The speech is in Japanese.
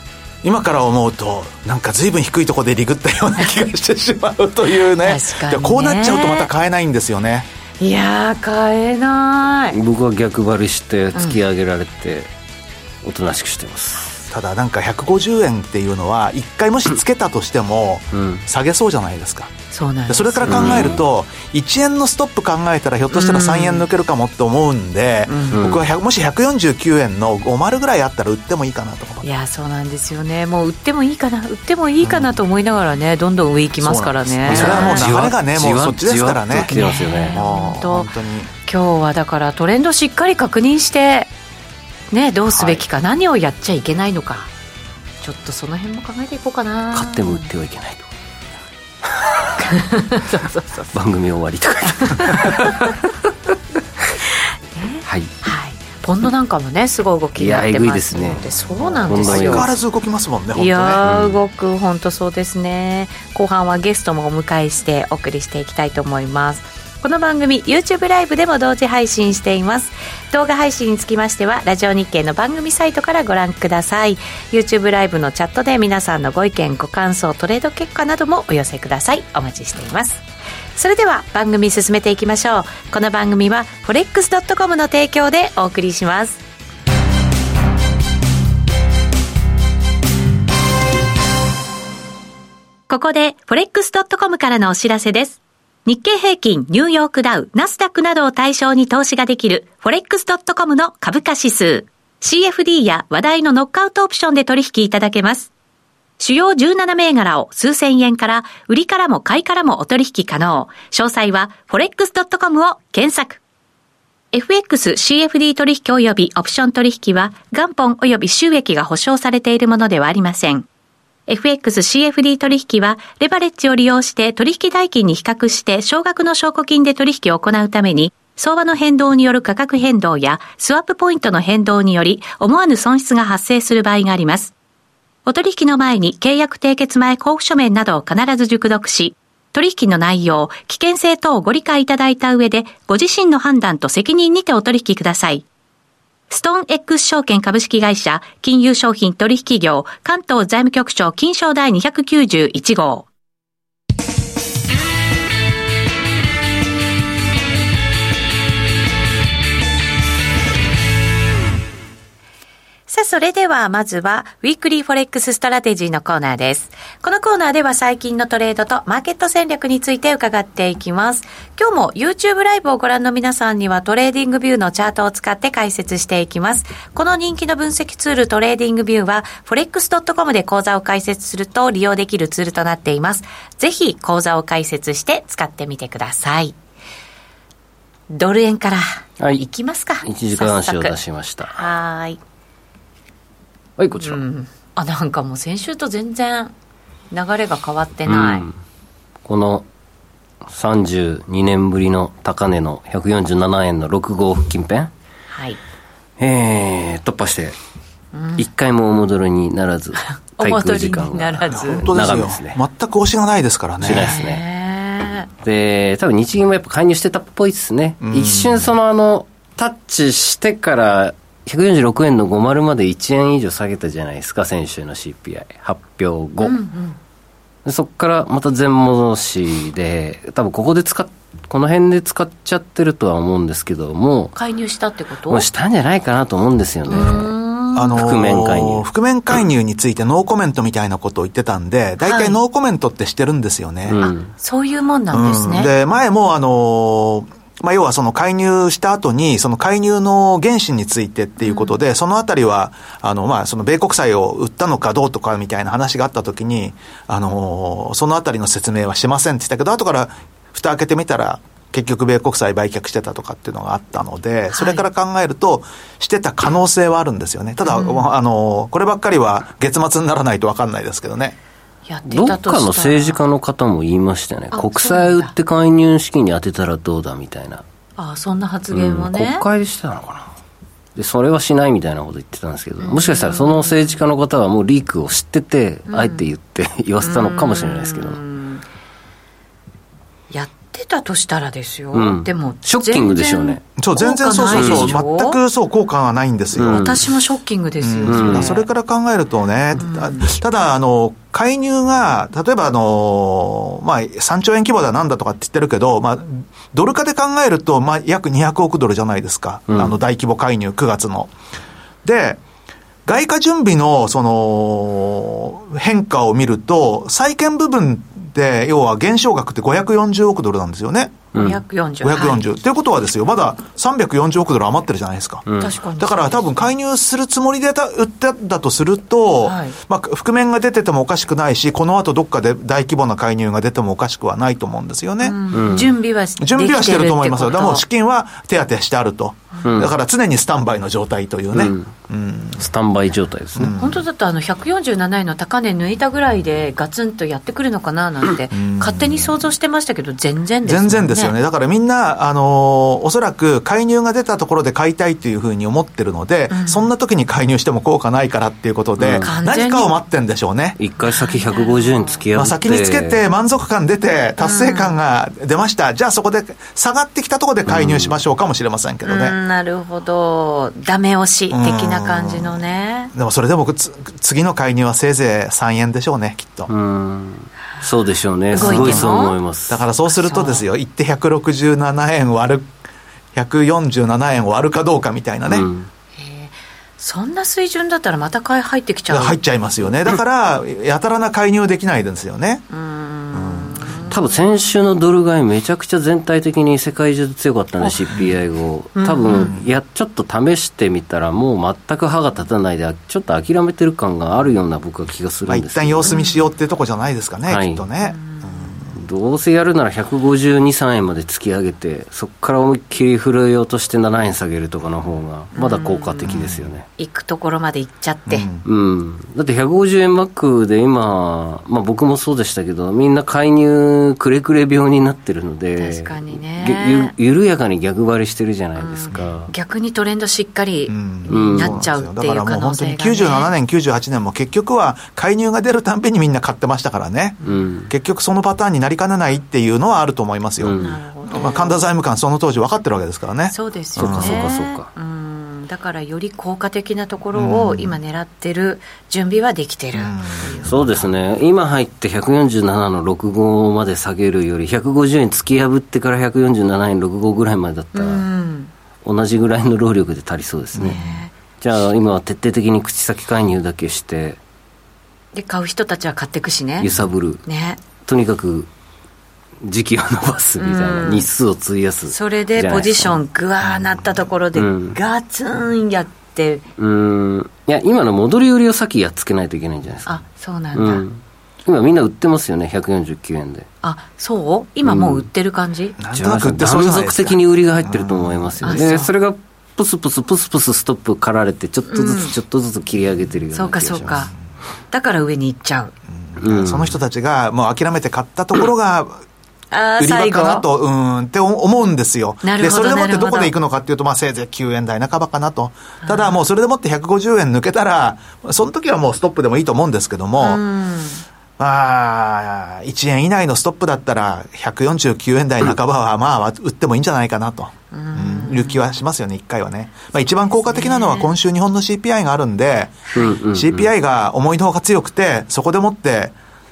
今から思うとなんか随分低いところでリグったような気がしてしまうというね確かにねでこうなっちゃうとまた買えないんですよねいやー買えない僕は逆張りして突き上げられて、おとなしくしてますただなんか150円っていうのは1回もしつけたとしてもうん下げそうじゃないですかそうなんでですそれから考えると1円のストップ考えたらひょっとしたら3円抜けるかもって思うんでうん僕は100もし149円の50ぐらいあったら売ってもいいかなと思っていやそうなんですよねもう売ってもいいかな売ってもいいかなと思いながらね、どんどん上行きますからそうなんねですそれはもう流れがねじわもうそっちですからねじわっと来てますよねねもう本当本当に今日はだからトレンドしっかり確認してねどうすべきか、何をやっちゃいけないのかちょっとその辺も考えていこうかな買っても売ってはいけないと番組終わりと か 言ってはいはいポンドなんかもねすごい動きになっいやえてますぐいですねそうなんで本当すに相変よわらず動きますもんね本い当ねやー、うん動く本当そうですね後半はゲストもお迎えしてお送りしていきたいと思いますこの番組 YouTube ライブでも同時配信しています動画配信につきましてはラジオ日経の番組サイトからご覧ください YouTube ライブのチャットで皆さんのご意見ご感想トレード結果などもお寄せくださいお待ちしていますそれでは番組進めていきましょうこの番組は forex.com の提供でお送りしますここで、forex.com からのお知らせです。日経平均、ニューヨークダウ、ナスダックなどを対象に投資ができる、forex.com の株価指数。CFD や話題のノックアウトオプションで取引いただけます。主要17銘柄を数千円から、売りからも買いからもお取引可能。詳細は、forex.com を検索。FXCFD 取引及びオプション取引は元本及び収益が保証されているものではありません。FXCFD 取引はレバレッジを利用して取引代金に比較して少額の証拠金で取引を行うために相場の変動による価格変動やスワップポイントの変動により思わぬ損失が発生する場合があります。お取引の前に契約締結前交付書面などを必ず熟読し、取引の内容、危険性等をご理解いただいた上で、ご自身の判断と責任にてお取引ください。ストーン X 証券株式会社、金融商品取引業、関東財務局長金賞第291号。さあ、それではまずは、ウィークリーフォレックスストラテジーのコーナーです。このコーナーでは最近のトレードとマーケット戦略について伺っていきます。今日も YouTube ライブをご覧の皆さんにはトレーディングビューのチャートを使って解説していきます。この人気の分析ツールトレーディングビューは、forex.com で講座を開設すると利用できるツールとなっています。ぜひ講座を開設して使ってみてください。ドル円から、はいいきますか。 1時間足を出早速しましたはーい。はいこちら、あなんかもう先週と全然流れが変わってない、うんこの32年ぶりの高値の147円の6号付近辺はいえー、突破して、一回もお戻りになら ず、お戻り滞空にならず本当です長めよですね。全く推しがないですからねしないですね。ねで、多分日銀もやっぱ介入してたっぽいですね。ん一瞬そのあの、タッチしてから、146円の50まで1円以上下げたじゃないですか、先週の CPI。発表後。でそこからまた全戻しで、多分ここで使っ、この辺で使っちゃってるとは思うんですけども、介入したってこともうしたんじゃないかなと思うんですよね。あのー覆面介入覆面介入についてノーコメントみたいなことを言ってたんで、大はい体ノーコメントってしてるんですよね。うん。そういうもんなんですね、うんで、前もあのーまあ、要はその介入した後に、その介入の原資についてっていうことで、そのあたりは、あの、まあ、その米国債を売ったのかどうとかみたいな話があったときに、あのーそのあたりの説明はしませんって言ったけど、後から蓋開けてみたら、結局米国債売却してたとかっていうのがあったので、それから考えると、してた可能性はあるんですよね。ただ、あの、こればっかりは月末にならないと分かんないですけどね。やってどたっとかのしたら政治家の方も言いましたね。あ国債売って介入資金に当てたらどうだみたいな。ああそんな発う言んも国ね、会でしてたのかな。で、それはしないみたいなこと言ってたんですけど、もしかしたらその政治家の方はもうリークを知ってて、あえて言って 言わせたのかもしれないですけど。うんやってたとしたらですよ、うんでもショッキングでしょうねそう、全然そうそうそう、効果ないでしょ全くそう、効果がないんですよ。うん私もショッキングですよ、うんそれそれから考えるとね、たただ、あの、介入が、例えば、あの、まあ、3兆円規模だなんだとかって言ってるけど、まあ、ドル化で考えると、まあ、約200億ドルじゃないですか。うんあの、大規模介入、9月の。で、外貨準備の、その、変化を見ると、債券部分で、要は減少額って540億ドルなんですよね。うん540 540。と、い、うことはですよ、まだ340億ドル余ってるじゃないですか。うん確かにだから多分介入するつもりでた売ったんだとすると、はいまあ、覆面が出ててもおかしくないし、この後どっかで大規模な介入が出てもおかしくはないと思うんですよね。うん準備は準備はしてると思いますよ。でできてるってことも資金は手当てしてあるうと、んだから常にスタンバイの状態というね。うんスタンバイ状態ですね。本当だとあの147円の高値抜いたぐらいでガツンとやってくるのかななんて勝手に想像してましたけど全然ですもん全然ですよね。だからみんな、あのーおそらく介入が出たところで買いたいっていうふうに思ってるので、そんな時に介入しても効果ないからっていうことで、うん完全何にかを待ってんでしょうね。一回先150円突き破って。まあ、先につけて満足感出て達成感が出ました、じゃあそこで下がってきたところで介入しましょうかもしれませんけどね、うんなるほどダメ押し的な感じのねでもそれでもつ次の介入はせいぜい3円でしょうねきっと、うん。そうでしょうね。動いすてもごいそう思います。だからそうするとですよ一手167円割る147円割るかどうかみたいなね、うんそんな水準だったらまた買い入ってきちゃう入っちゃいますよねだからやたらな介入できないですよね、多分先週のドル買いめちゃくちゃ全体的に世界中で強かったね CPI を多分いやちょっと試してみたらもう全く歯が立たないでちょっと諦めてる感があるような僕は気がすまるあんで一すけ旦ど、様子見しようっていうとこじゃないですかね、はいきっとね、どうせやるなら1523円まで突き上げてそこから思いっきり振るい落として7円下げるとかの方がまだ効果的ですよね行くところまで行っちゃって、うん、だって150円マックで今、まあ、僕もそうでしたけどみんな介入くれくれ病になってるので確かにねげゆ緩やかに逆張りしてるじゃないですか、逆にトレンドしっかりうんになっちゃうっていだからもう可う本能当性にが、ね97年、98年も結局は介入が出るたんびにみんな買ってましたからね、うん結局そのパターンになりかねないっていうのはあると思いますよ、うんなるほどまあ、神田財務官、その当時分かってるわけですからね。そうですよね。そうかそうかそうかうん。だからより効果的なところを今狙ってる準備はできてる。そうですね今入って147の65まで下げるより150円突き破ってから147円65ぐらいまでだったうらん。同じぐらいの労力で足りそうですねじゃあ今は徹底的に口先介入だけしてで買う人たちは買ってくしね揺。さぶるね。とにかく時期を伸ばすみたいな日数を費やすそれでポジショングワーなったところでうんガツンやって、うんいや今の戻り売りを先やっつけないといけないんじゃないですかあそうなんだ。うん今みんな売ってますよね149円であそう？今もう売ってる感じ？なんとなく売ってそうじゃ断ないで続すか的に売りが入ってると思いますようんねあそでうそれがプスプスプスプスストップかられてちょっとずうんつちょっとずつ切り上げてるようそなう気がかしそまうす、か。だから上に行っちゃう。うんその人たちがもう諦めて買ったところがあ売あり場最後か。なと、うーんって思うんですよ。なるほどで、それでもっなてるほどどこで行くのかっていうと、まあせいぜい9円台半ばかなと。ただもうそれでもって150円抜けたら、その時はもうストップでもいいと思うんですけども、うん。まあ、1円以内のストップだったら、149円台半ばは、まあ、売ってもいいんじゃないかなと。うん、いう気はしますよね、一回はね。まあ、一番効果的なのは今週日本の CPI があるんで、うんうんうん CPI が思いのほか強くて、そこでもって、